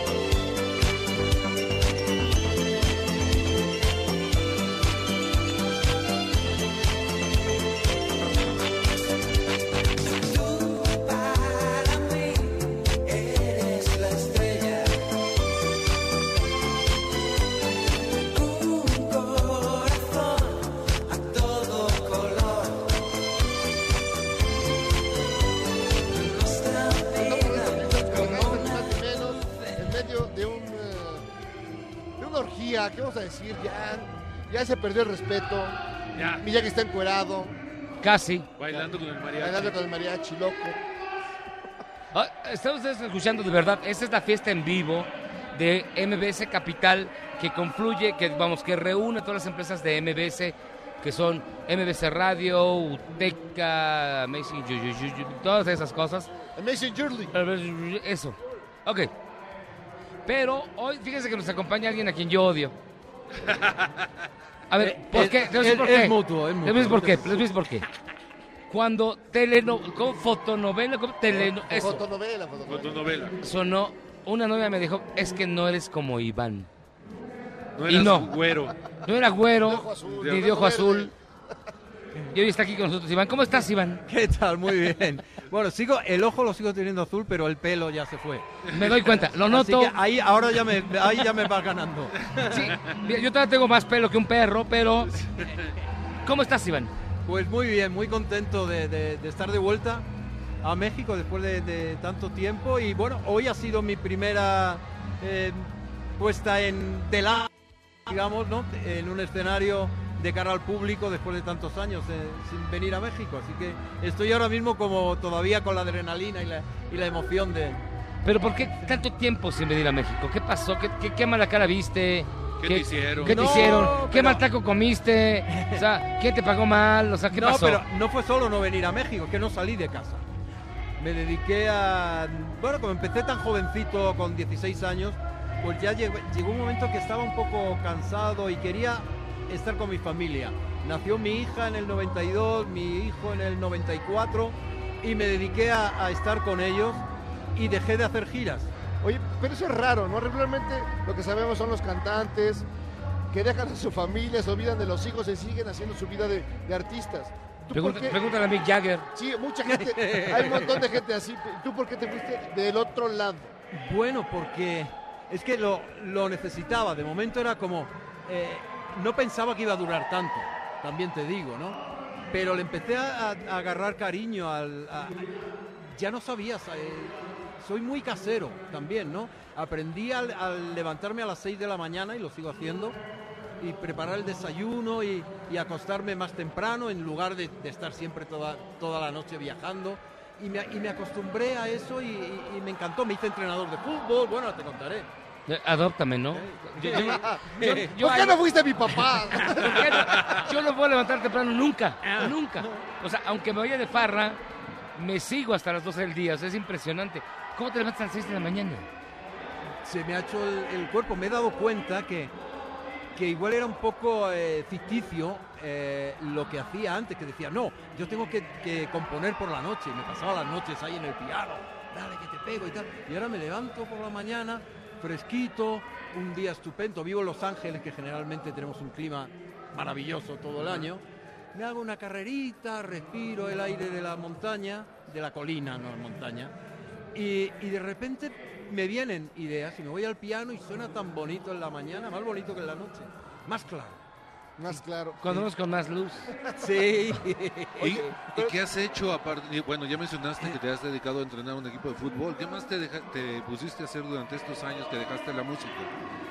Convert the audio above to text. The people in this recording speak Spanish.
Para mí eres la estrella, un corazón a todo color. Nuestra vida como una más o menos en medio de un eh, de una orgía, ¿qué vamos a decir? Ya, ya se perdió el respeto. Ya. Miyagi está encuerado, Casi. Bailando con el mariachi. bailando con el mariachi loco. Ah, Están ustedes escuchando de verdad. Esta es la fiesta en vivo de MBS Capital que confluye, que vamos, que reúne todas las empresas de MBS que son MBS Radio, Uteca, Amazing Yu- Yu- Yu- Yu- todas esas cosas. Amazing Journey. Eso. Ok. Pero hoy, fíjense que nos acompaña alguien a quien yo odio. A ver, ¿por eh, qué? Te voy a decir eh, por qué. es mutuo, es mutuo. Les voy a decir por qué, les voy a decir por qué. Cuando teleno, con fotonovela, con teleno, eso. Fotonovela, fotonovela. Fotonovela. sonó, una novia me dijo, es que no eres como Iván. No y eras no, güero. no era güero, De ojo azul. ni de ojo azul. Y hoy está aquí con nosotros Iván. ¿Cómo estás, Iván? ¿Qué tal? Muy bien. Bueno, sigo, el ojo lo sigo teniendo azul, pero el pelo ya se fue. Me doy cuenta, lo Así noto. que ahí ahora ya me, ahí ya me vas ganando. Mira, Yo todavía tengo más pelo que un perro, pero... ¿Cómo estás, Iván? Pues muy bien, muy contento de, de- de estar de vuelta a México después de, de tanto tiempo. Y bueno, hoy ha sido mi primera eh, puesta en tela, digamos, ¿no? En un escenario de cara al público después de tantos años eh, sin venir a México. Así que estoy ahora mismo como todavía con la adrenalina y la, y la emoción de... ¿Pero por qué tanto tiempo sin venir a México? ¿Qué pasó? ¿Qué, qué, qué mala cara viste? ¿Qué te hicieron? ¿Qué te No, hicieron? pero- ¿Qué mal taco comiste? O sea, ¿quién te pagó mal? O sea, ¿qué no, pasó? pero no fue solo no venir a México, es que no salí de casa. Me dediqué a... Bueno, como empecé tan jovencito, con 16 años, pues ya llegó, llegó un momento que estaba un poco cansado y quería estar con mi familia. Nació mi hija en el 92, mi hijo en el 94 y me dediqué a, a estar con ellos y dejé de hacer giras. Oye, pero eso es raro, ¿no? Regularmente lo que sabemos son los cantantes que dejan a su familia, se olvidan de los hijos y siguen haciendo su vida de, de artistas. ¿Tú por Pregunta- qué- Pregúntale a Mick Jagger. Sí, mucha gente, hay un montón de gente así. ¿Tú por qué te fuiste del otro lado? Bueno, porque es que lo, lo necesitaba. De momento era como. eh, no pensaba que iba a durar tanto, también te digo, ¿no? Pero le empecé a, a- a agarrar cariño al. a- ya no sabías. eh, soy muy casero también, ¿no? Aprendí al, al levantarme a las 6 de la mañana y lo sigo haciendo. Y preparar el desayuno y, y acostarme más temprano en lugar de, de estar siempre toda, toda la noche viajando. Y me, y me acostumbré a eso y, y- y me encantó. Me hice entrenador de fútbol, bueno, te contaré. Eh, Adóptame, ¿no? Yo, yo- yo- yo- ¿Por qué no fuiste mi papá? yo no puedo levantar temprano nunca, Ah, nunca. O sea, aunque me vaya de farra, me sigo hasta las 12 del día. O sea, es impresionante. ¿Cómo te levantas a las 6 de la mañana? se me ha hecho el, el cuerpo. Me he dado cuenta que, que igual era un poco eh, ficticio eh, lo que hacía antes, que decía, no, yo tengo que, que componer por la noche. Y me pasaba las noches ahí en el piano, dale que te pego y tal. Y ahora me levanto por la mañana, fresquito, un día estupendo. Vivo en Los Ángeles, que generalmente tenemos un clima maravilloso todo el año. Me hago una carrerita, respiro el aire de la montaña, de la colina, no montaña. Y, y de repente me vienen ideas y me voy al piano y suena tan bonito en la mañana, más bonito que en la noche. Más claro. Más claro. Conozco con más luz. Sí. ¿Y, y qué has hecho aparte? y Bueno, ya mencionaste que te has dedicado a entrenar un equipo de fútbol. ¿Qué más te, deja- te pusiste a hacer durante estos años que dejaste la música?